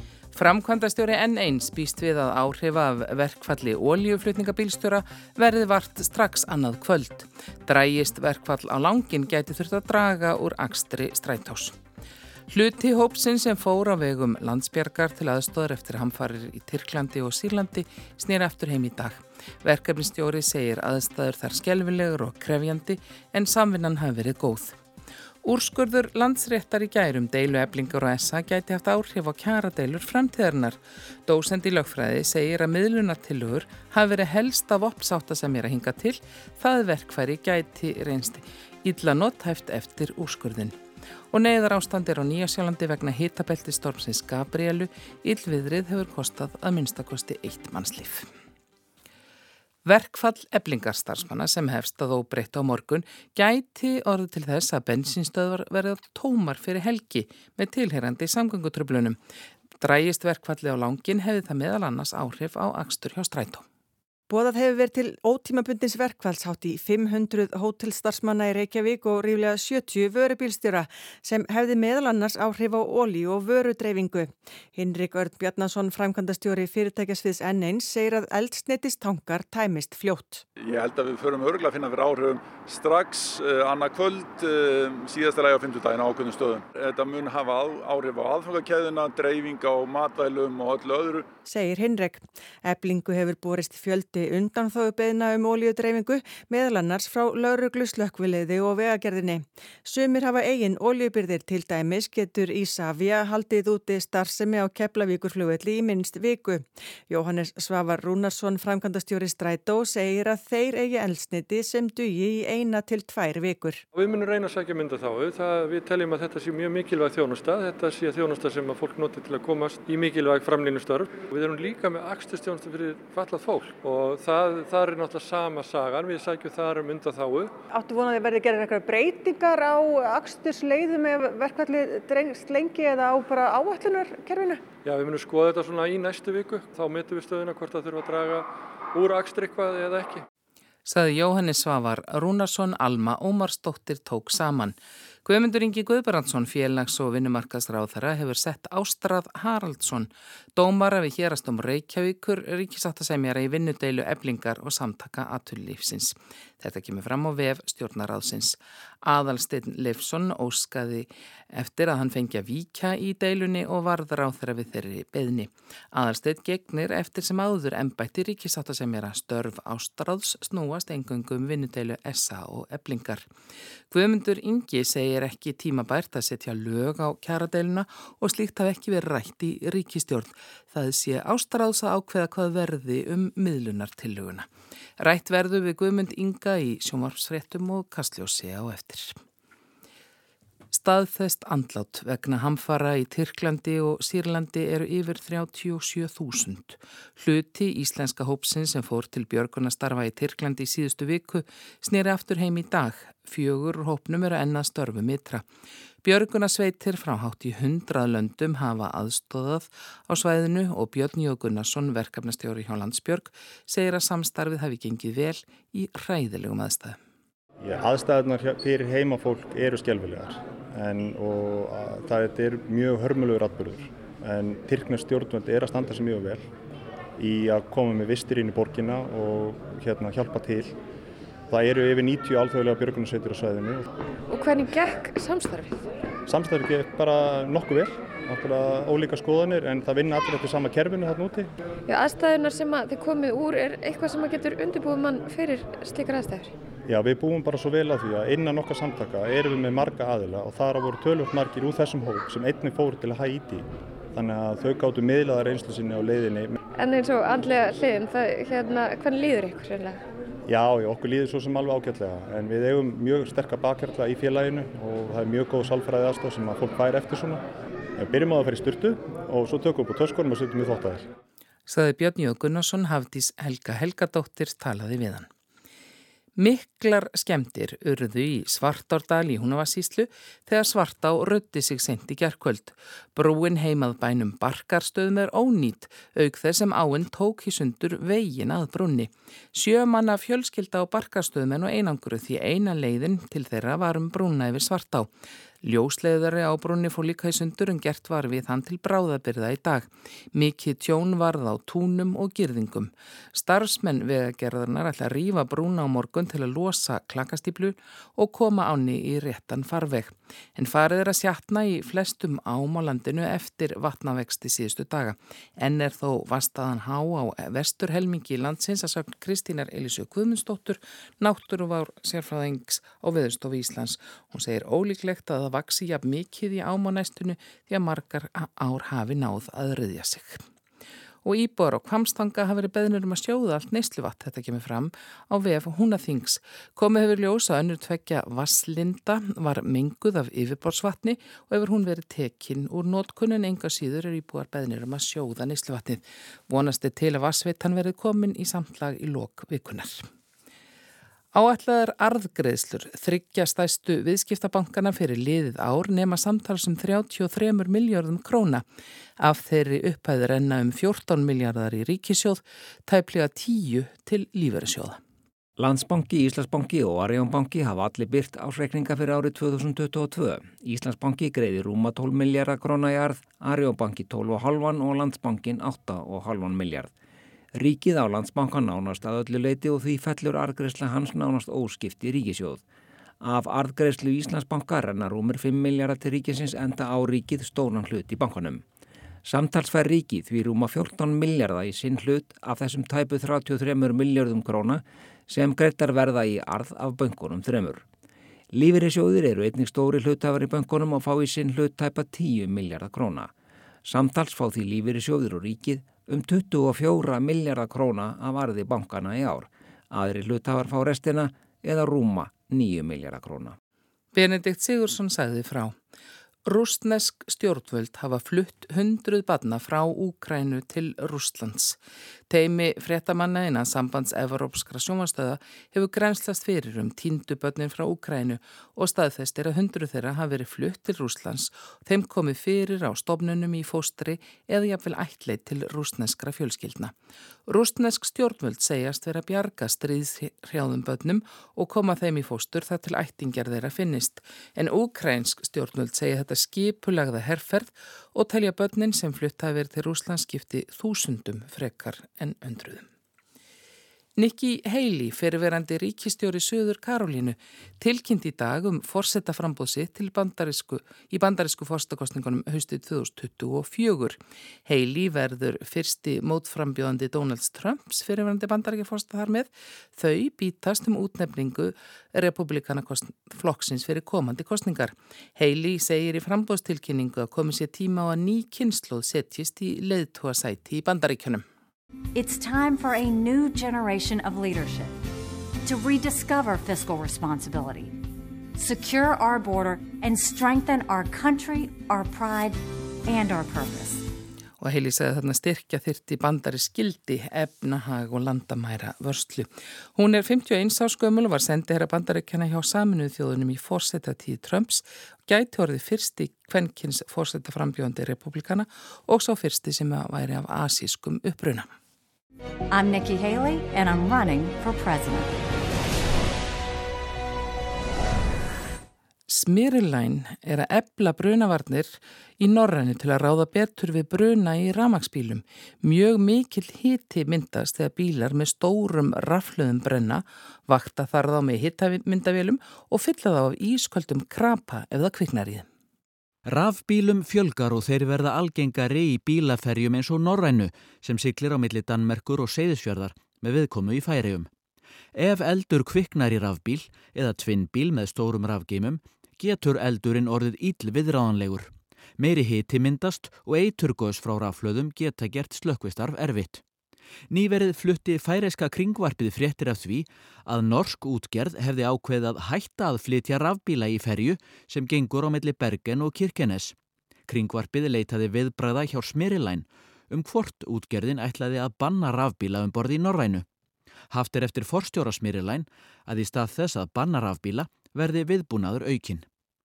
Framkvæmdastjóri N1 býst við að áhrifa af verkfalli óljuflutningabílstjóra verði vart strax annað kvöld. Drægist verkfall á langin gæti þurft að draga úr akstri strætás. Hluti hópsinn sem fór á vegum landsbjargar til aðstóður eftir hamfarir í Tyrklandi og Sýrlandi snýr eftir heim í dag. Verkefnistjóri segir aðstæður þar skelvilegur og krefjandi en samvinnan hafi verið góð. Úrskurður landsréttar í gærum deilu eblingar og essa gæti haft áhrif á kjaradeilur framtíðarnar. Dósend í lögfræði segir að miðlunartilugur hafi verið helst af opsáta sem er að hinga til, það verkfæri gæti reynst illa nothæft eftir úrskurðin. Og neyðar ástandir á Nýjasjálandi vegna hitabelti stormsins Gabrielu, yllviðrið hefur kostað að minnstakosti eitt mannslíf. Verkfall eblingarstarfsmanna sem hefst að óbreytta á morgun gæti orðu til þess að bensinstöðvar verða tómar fyrir helgi með tilherandi samgöngutröflunum. Drægist verkfalli á langin hefði það meðal annars áhrif á axtur hjá strætó. Bóðað hefur verið til ótímabundins verkfallshátt í 500 hótelstarfsmanna í Reykjavík og ríflega 70 vörubílstjóra sem hefði meðal annars áhrif á óli og vörudreyfingu. Hinrik Örn Bjarnason, framkvæmdastjóri fyrirtækjasviðs N1, segir að eldsneitist tankar tæmist fljótt. Ég held að við förum örgulega að finna fyrir áhrifum strax uh, annað kvöld uh, síðastalega á 50 daginn á ákveðnum stöðum. Þetta mun hafa áhrif á aðfangakæðuna, á matvælum og öllu öðru. Segir Hinrik. Eblingu hefur borist fjöld flutti undan þóðu beðna um ólíudreyfingu meðal annars frá lauruglu slökkviliði og vegagerðinni. Sumir hafa eigin ólíubyrðir til dæmis getur Ísafja haldið úti starfsemi á Keflavíkurflugvelli í minnst viku. Jóhannes Svavar Rúnarsson, framkvæmdastjóri Strætó, segir að þeir eigi elsniti sem dugi í eina til tvær vikur. Við munum reyna að sækja mynda þá. Það, við teljum að þetta sé mjög mikilvæg þjónusta. Þetta sé þjónusta sem að fólk noti til að komast í mikilvæg framlýnustörf. Við erum líka með axtustjónusta fyrir fallað fólk og og það, það er náttúrulega sama sagan, við sækjum þar um undan þáu. Áttu vonaði verði að gera eitthvað breytingar á axtursleiðum eða verkvalli drengst lengi eða á bara áallunarkerfinu? Já, við munum skoða þetta svona í næstu viku, þá metum við stöðuna hvort það þurfa að draga úr axtur eitthvað eða ekki. Saði Jóhannes Svavar, Rúnarsson, Alma, Ómarsdóttir tók saman. Guðmundur Ingi Guðbrandsson, félags- og vinnumarkasráðara, hefur sett Ástrað Haraldsson, dómara við hérastum Reykjavíkur, ríkisáttasemjara í vinnudeilu eblingar og samtaka aðtullífsins. Þetta kemur fram á vef stjórnaráðsins. Aðalsteinn Leifsson óskaði eftir að hann fengi að víkja í deilunni og varður á þeirra við þeirri beðni. Aðalsteinn gegnir eftir sem áður ennbætti ríkisáttasemjara störf Ástráðs snúast engungum vinnudeilu SA og eblingar. Guðmundur Ingi segir er ekki tímabært að setja lög á kjaradeiluna og slíkt hafi ekki verið rætt í ríkistjórn. Það sé ástráðs að ákveða hvað verði um miðlunartillöguna. Rætt verðu við Guðmund Inga í sjómarfsfrettum og kastljósi á eftir staðfest andlát vegna hamfara í Tyrklandi og Sýrlandi eru yfir 37.000. Hluti íslenska hópsin sem fór til Björgun að starfa í Tyrklandi í síðustu viku snýri aftur heim í dag. Fjögur hópnum eru ennað störfu mitra. Björgunasveitir frá hátt í hundrað löndum hafa aðstóðað á svæðinu og Björn Jógunnarsson, verkefnastjóri hjá Landsbjörg, segir að samstarfið hafi gengið vel í ræðilegum aðstæðum. Aðstæðunar fyrir heimafólk eru skjálfilegar en, og að, það er mjög hörmulegur atbyrður en Tyrknars stjórnvöld er að standa sér mjög vel í að koma með vistir inn í borgina og hérna, hjálpa til. Það eru yfir 90 alþjóðlega björgunarsveitir á sæðinu. Og hvernig gekk samstarfið? Samstarfið gekk bara nokkuð vel, náttúrulega ólíka skoðanir en það vinna allir eftir sama kerfinu þarna úti. Já, aðstæðunar sem að þið komið úr er eitthvað sem að getur undirbúið mann fyrir slikar aðstæður? Já, við búum bara svo vel að því að innan okkar samtaka erum við með marga aðila og þar að voru tölvöld margir úr þessum hóp sem einni fóru til að hæ íti. Þannig að þau gáttu miðlaða reynslu sinni á leiðinni. En eins og andlega hliðin, það, hérna, hvernig líður ykkur sérlega? Já, já, okkur líður svo sem alveg ágætlega en við eigum mjög sterkar bakhjarla í félaginu og það er mjög góð salfræði aðstof sem að fólk fær eftir svona. Við byrjum á að fara í styrtu og svo tökum við upp á töskunum og setjum við þóttæðir. Saði Björn Jóð Gunnarsson, Hafdís Helga Helgadóttir talaði við hann. Miklar skemdir urðu í Svartárdal í Húnavassíslu þegar Svartá rötti sig sent í gerðkvöld. Brúin heimað bænum Barkarstöðum er ónýtt, auk þeir sem áinn tók í sundur vegin að brúnni. Sjömanna fjölskylda á Barkarstöðum en og einanguru því eina leiðin til þeirra var um brúna yfir Svartá. Ljósleiðari á brunni fór líka í sundur en gert var við hann til bráðabyrða í dag. Mikið tjón varð á túnum og girðingum. Starfsmenn vegagerðarnar ætla að rýfa brúna á morgun til að losa klakastýplu og koma áni í réttan farveg. En farið er að sjatna í flestum ám á landinu eftir vatnavexti síðustu daga. En er þó vastaðan há á vesturhelmingi landsins að sögn Kristínar Elísu Guðmundsdóttur, náttúruvár sérfræðings á Veðurstofu Íslands. Hún segir ólíklegt að það vaksi jafn mikið í ám á næstunni því að margar ár hafi náð að röðja sig og íbor og kvamstanga hafa verið beðnur um að sjóða allt neysluvatt. Þetta kemur fram á VF Húnaþings. Komið hefur ljósa önnur tvekja Vasslinda var menguð af yfirborsvatni og hefur hún verið tekinn úr nótkunnin enga síður er íbúar beðnur um að sjóða neysluvatnið. Vonast er til að Vassvitan verið komin í samtlag í lok vikunar. Áætlaðar arðgreðslur þryggja stæstu viðskiptabankana fyrir liðið ár nema samtalsum 33 miljardum króna. Af þeirri upphæður enna um 14 miljardar í ríkisjóð, tæplega 10 til lífverðisjóða. Landsbanki, Íslandsbanki og Arjónbanki hafa allir byrt ásreikninga fyrir árið 2022. Íslandsbanki greiði rúma 12 miljardar króna í arð, Arjónbanki 12,5 og Landsbankin 8,5 miljard. Ríkið á landsbankan nánast að öllu leiti og því fellur arðgreysla hans nánast óskipt í ríkisjóð. Af arðgreyslu Íslandsbanka rennar rúmur 5 miljardar til ríkisins enda á ríkið stónan hlut í bankanum. Samtalsfær ríkið því rúma 14 miljardar í sinn hlut af þessum tæpu 33 miljardum króna sem greitar verða í arð af bankunum þremur. Lífeyrisjóðir eru einnig stóri hlutafar í bankunum og fá í sinn hlut tæpa 10 miljardar króna. Samtals fá því lífeyrisjóðir og ríkið um 24 miljardar króna af arði bankana í ár. Aðri hlutafar fá restina eða rúma 9 miljardar króna. Benedikt Sigursson sagði frá. Rústnesk stjórnvöld hafa flutt hundruð badna frá Úkrænu til Rústlands. Teimi fréttamanna innan sambands Evrópskra sjómanstöða hefur grænslast fyrir um tíndubötnin frá Úkrænu og staðfest er að hundruð þeirra hafi verið flutt til Rústlands og þeim komið fyrir á stofnunum í fóstri eða jafnvel ættleit til rústneskra fjölskyldna. Rústnesk stjórnvöld segjast vera bjarga stríðshrjáðum bötnum og koma þeim í fóstur þar til ættingjar þeirra finnist en Úkrænsk stjórnvöld segja þetta skipulagða herrferð og telja börnin sem flutt hafi verið til Rúsland skipti þúsundum frekar en öndruðum. Nikki Haley, fyrirverandi ríkistjóri Suður Karolínu, tilkynnt í dag um forsettaframbóðsi til bandarísku, í bandarísku forstakostningunum haustið 2024. Haley verður fyrsti mótframbjóðandi Donalds Trumps fyrirverandi bandaríkjaforsta þar með. Þau bítast um útnefningu republikana flokksins fyrir komandi kostningar. Haley segir í frambóðstilkynningu að komið sér tíma á að ný kynnslóð setjist í leiðtóasæti í bandaríkjunum. It's time for a new generation of leadership to rediscover fiscal responsibility, secure our border, and strengthen our country, our pride, and our purpose. Og Heili segði þarna styrkja þyrti bandari skildi, efnahag og landamæra vörslu. Hún er 51 áskömmul og var sendið að bandaríkjana hjá saminuð þjóðunum í fórsetatíð Trumps, gæti orðið fyrsti kvenkins fórsetaframbjóðandi republikana og sá fyrsti sem væri af asískum uppruna. I'm Nikki Haley and I'm running for president. Smirilæn er að ebla brunavarnir í norræni til að ráða betur við bruna í ramagsbílum. Mjög mikill hiti myndast þegar bílar með stórum rafluðum brenna vakta þar þá með hitamyndavélum og fylla þá af ísköldum krapa ef það kviknar í þeim. Rafbílum fjölgar og þeir verða algengari í bílaferjum eins og Norrænu sem siklir á milli Danmerkur og Seyðisfjörðar með viðkomu í færium. Ef eldur kviknar í rafbíl eða tvinnbíl með stórum rafgeimum getur eldurinn orðið íll viðráðanlegur. Meiri hiti myndast og eiturgóðs frá raflöðum geta gert slökkvistarf erfitt. Nýverið flutti færeiska kringvarpið fréttir af því að norsk útgerð hefði ákveð að hætta að flytja rafbíla í ferju sem gengur á melli Bergen og Kirkenes. Kringvarpið leitaði viðbræða hjá Smirilæn um hvort útgerðin ætlaði að banna rafbíla um borði í Norrænu. Haft er eftir forstjóra Smirilæn að í stað þess að banna rafbíla verði viðbúnaður aukinn.